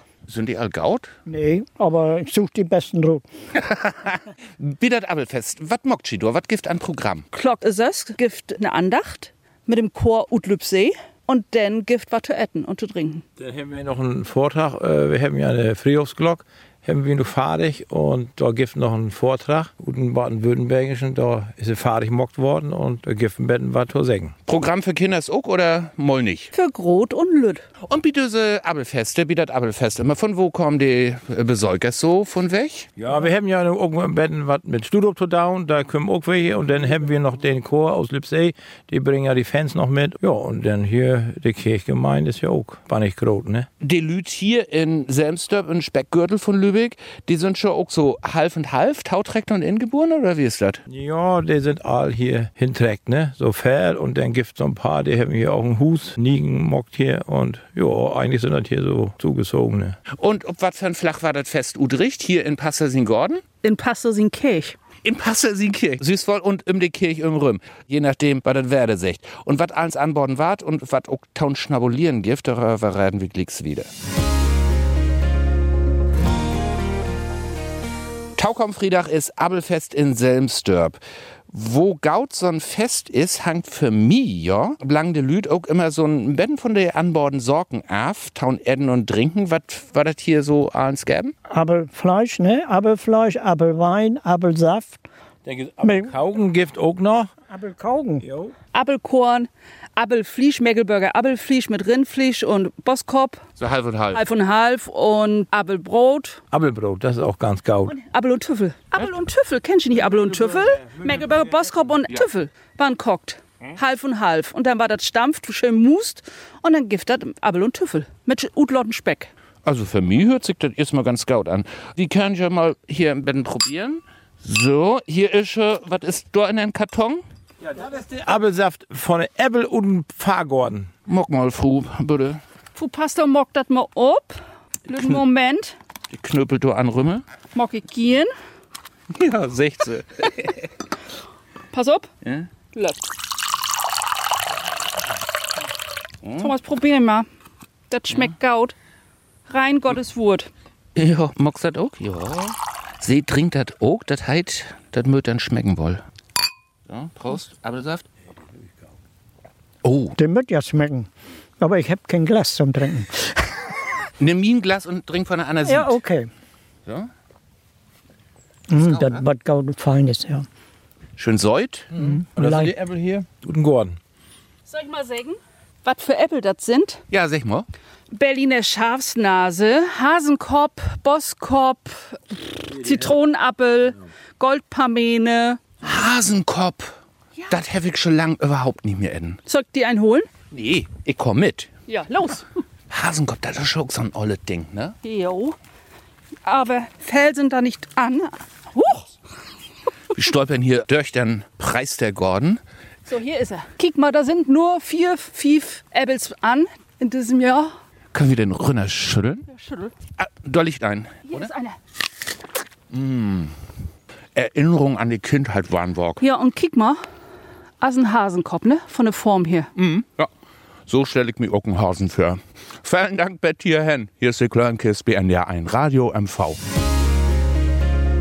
Sind die all gaut? Nee, aber ich suche die besten Routen. Wie das Abelfest, was mockt sie do? Was gibt an Programm? Klock ist es, gibt eine Andacht mit dem Chor Utlübsee und dann gibt was zu essen und zu trinken. Dann haben wir noch einen Vortrag, äh, wir haben ja eine Friedhofsglock, haben wir nur fahrig und da gibt noch einen Vortrag, guten baden-württembergischen, da ist er fahrig mockt worden und da gibt ein Betten was zu singen. Programm für Kinder ist auch oder moll nicht? Für Grot und Lütt. Und wie diese Abelfeste, wie das Abelfest immer, von wo kommen die äh, Besäugers so von weg? Ja, wir haben ja noch irgendwo im Betten was mit Studio to Down, da kommen auch welche und dann haben wir noch den Chor aus Lipsey, die bringen ja die Fans noch mit. Ja, und dann hier die Kirchgemeinde ist ja auch, war nicht groß, ne? die Lüt hier in Selmsdorp, im Speckgürtel von Lübeck, die sind schon auch so half und half, Tautrecken und Ingeboren, oder wie ist das? Ja, die sind all hier hinträgt, ne? So fährt und dann gibt's so ein paar, die haben hier auch einen Hus, Nigen mockt hier und ja, eigentlich sind das hier so ne? zugezogene. Und ob was für ein Flach war das Fest Udricht hier in Passersin-Gordon? In Pastor sind Kirch. In Passersin-Kirch, Süßwoll und im de Kirch im Röm. Je nachdem, was das Werde secht. Und was eins anborden wart und was auch taun schnabulieren gift, darüber reden wir glicks wieder. Taukomfriedach ist Abelfest in Selmstörp. Wo gaut so ein Fest ist, hangt für mich, ja, blang de Lüd auch immer so ein Betten von de anborden Sorgen af, taun Edden und Trinken. Was war das hier so ans gäben? Apfelfleisch, ne? Apfelfleisch, Apfelwein, Apfelsaft, Dann gibt's Kaugengift auch noch. Apfelkaugen. Jo. Abelkorn, Abelfleisch, Meckelburger Abelfleisch mit Rindfleisch und Boskop, So halb und half und half und Abelbrot, Appelbrot, das ist auch ganz gaut. Abel und Tüffel. Abel und Tüffel, kennst du nicht Abel und Tüffel? Meckelburger, Boskop und Tüffel waren kocht. Half und half. Und dann war das Stampf, du schön must und dann gibt das Abel und Tüffel mit Utlotten Speck. Also für mich hört sich das erstmal ganz gaut an. Die kann ich ja mal hier im Betten probieren. So, hier ist, äh, was ist da in dem Karton? Appelsaft von der Apple und Fahrgorden. Mock mal, Fru, bitte. Fu Pastor mockt das mal ob. Blöden Moment, Die knöpelt du an Rümme. mock ich gehen. Ja, 16. Pass auf. Ja. Läuft. Thomas, probier mal. Das schmeckt gaut. Rein Gottes Wort. ja, mockst das auch? Ja. Sie trinkt das auch, das heit, das mögt dann schmecken wohl. So, Prost, Apfelsaft. Oh, Den wird ja schmecken. Aber ich hab kein Glas zum Trinken. nimm mir ein Glas und trink von der anderen Sied. Ja, oh. okay. So. Mm, ne? das was gaut Feines, ja. Schön säut. Und das Lein. sind die Apple hier. Guten Gordon. Soll ich mal sagen, was für Äpfel das sind? Ja, sag mal. Berliner Schafsnase, Hasenkopf, Boskop, Zitronenappel, Goldpamene. Hasenkopf. Das habe ich schon lang überhaupt nicht mehr in. Soll ich die einen holen? Nee, ich komm mit. Ja, los. Hasenkopf, das ist schon so ein olles Ding, ne? jo. Aber Fell sind da nicht an. Huch. Wir stolpern hier durch den Preis der Gordon. So, hier ist er. Kick mal, da sind nur vier, fünf Apples an in diesem Jahr. Können wir den Rönner schütteln? Schüttel. Ah, da liegt ein. Hier ist einer. Erinnerungen an die Kindheit Warnborg. Ja, und kick mal. Das ist ein Hasenkopf, ne? Von der Form hier. Ja. So stelle ich mir Ockenhausen vor. Vielen Dank, Betty Hen. Hier ist die Klörnkiss BNDR 1 Radio MV.